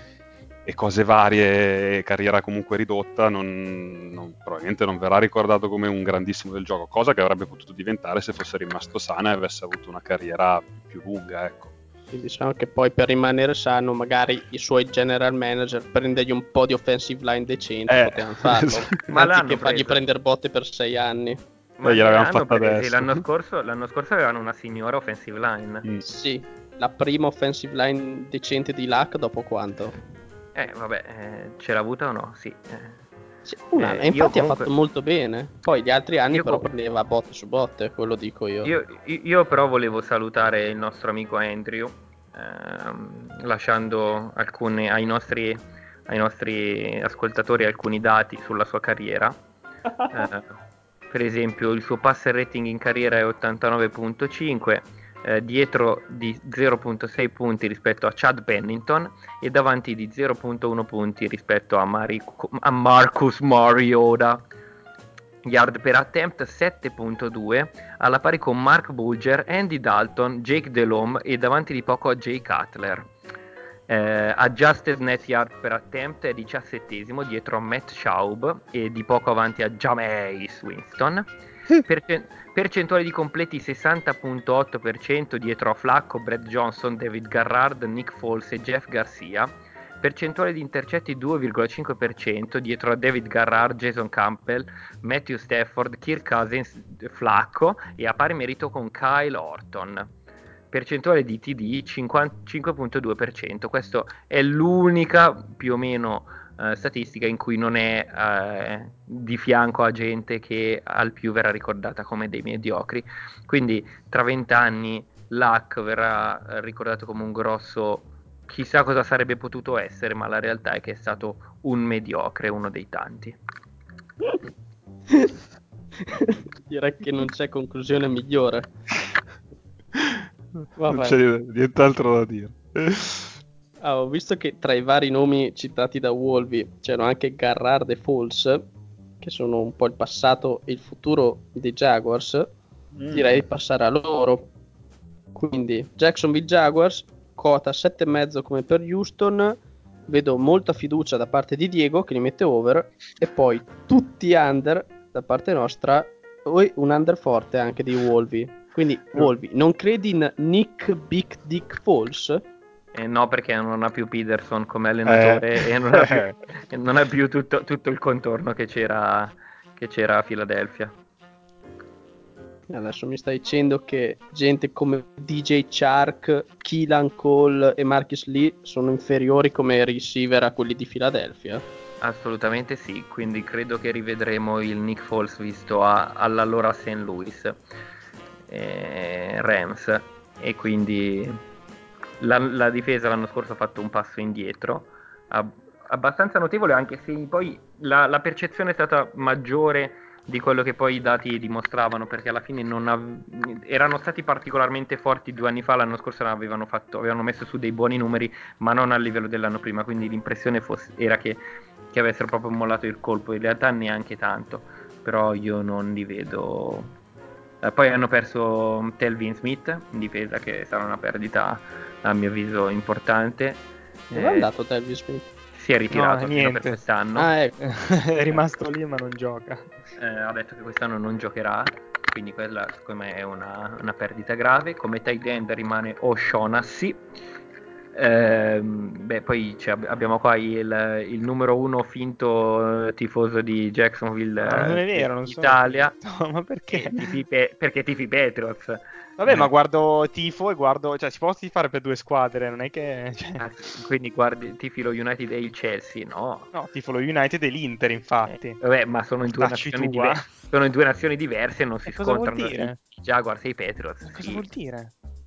e cose varie e carriera comunque ridotta non, non- probabilmente non verrà ricordato come un grandissimo del gioco cosa che avrebbe potuto diventare se fosse rimasto sana e avesse avuto una carriera più lunga ecco Quindi diciamo che poi per rimanere sano, magari i suoi general manager prendergli un po' di offensive line decente, Eh, potevano farlo. esatto. Ma l'hanno Anziché fargli prendere botte per sei anni. Ma gliel'avevano l'hanno fatta presi, adesso. L'anno scorso, l'anno scorso avevano una signora offensive line. Mm. Sì, la prima offensive line decente di Luck dopo quanto? Eh, vabbè, eh, ce l'ha avuta o no? Sì. eh. Sì, un Eh, anno. E io infatti comunque- ha fatto molto bene. Poi gli altri anni Io però com- prendeva botte su botte, quello dico io. Io, io però volevo salutare il nostro amico Andrew, ehm, lasciando alcune ai nostri ai nostri ascoltatori alcuni dati sulla sua carriera. Eh, per esempio il suo passer rating in carriera è 89.5, eh, dietro di 0.6 punti rispetto a Chad Pennington e davanti di 0.1 punti rispetto a, Mari- a Marcus Mariota. Yard per attempt 7.2 alla pari con Mark Bulger, Andy Dalton, Jake Delhomme e davanti di poco a Jay Cutler. Eh, adjusted net yard per attempt è 17 dietro a Matt Schaub e di poco avanti a Jameis Winston. Percen- percentuale di completi 60.8% dietro a Flacco, Brad Johnson, David Garrard, Nick Foles e Jeff Garcia. Percentuale di intercetti 2,5% dietro a David Garrard, Jason Campbell, Matthew Stafford, Kirk Cousins, Flacco e a pari merito con Kyle Orton percentuale di TD 55.2%. Questa è l'unica più o meno eh, statistica in cui non è eh, di fianco a gente che al più verrà ricordata come dei mediocri. Quindi tra vent'anni Luck verrà ricordato come un grosso chissà cosa sarebbe potuto essere, ma la realtà è che è stato un mediocre, uno dei tanti. Direi che non c'è conclusione migliore. Vabbè. Non c'è nient'altro da dire. Ah, ho visto che tra i vari nomi citati da Wolvi c'erano anche Garrard e Falls, che sono un po' il passato e il futuro dei Jaguars. Mm. Direi di passare a loro. Quindi Jacksonville Jaguars, quota 7,5 come per Houston. Vedo molta fiducia da parte di Diego che li mette over e poi tutti under da parte nostra e un under forte anche di Wolvi. Quindi, Wolvi, non credi in Nick Big Dick Falls? Eh, no, perché non ha più Peterson come allenatore eh. e non ha più, non ha più tutto, tutto, il contorno che c'era, che c'era a Philadelphia. Adesso mi stai dicendo che gente come DJ Chark, Keelan Cole e Marcus Lee sono inferiori come receiver a quelli di Philadelphia? Assolutamente sì, quindi credo che rivedremo il Nick Foles visto a, all'allora St. Louis eh, Rams e quindi la, la, difesa l'anno scorso ha fatto un passo indietro ab- abbastanza notevole anche se poi la, la, percezione è stata maggiore di quello che poi i dati dimostravano perché alla fine av- erano stati particolarmente forti due anni fa l'anno scorso avevano, fatto, avevano messo su dei buoni numeri ma non a livello dell'anno prima quindi l'impressione fosse, era che, che avessero proprio mollato il colpo. In realtà neanche tanto però io non li vedo. Eh, poi hanno perso Telvin Smith in difesa, che sarà una perdita a mio avviso importante. Dove è andato Telvin Smith? Si è ritirato no, per quest'anno. Ah, ecco. è rimasto lì ma non gioca. Eh, ha detto che quest'anno non giocherà, quindi quella secondo me è una, una perdita grave. Come tight end rimane O'Shaughnessy eh, beh, poi abbiamo qua il, il, numero uno finto tifoso di Jacksonville no, non è vero, non Italia. No, ma perché? Tifi pe- perché tifi Patriots. Vabbè, ma guardo tifo e guardo, cioè si può tifare per due squadre, non è che... Cioè... Ah, quindi guardi, tifi lo United e il Chelsea, no? No, tifo lo United e l'Inter, infatti. Eh, vabbè, ma sono in, due nazioni, diver- sono in due nazioni diverse e non si e scontrano. Jaguars e i Patriots. Ma sì. Cosa vuol dire?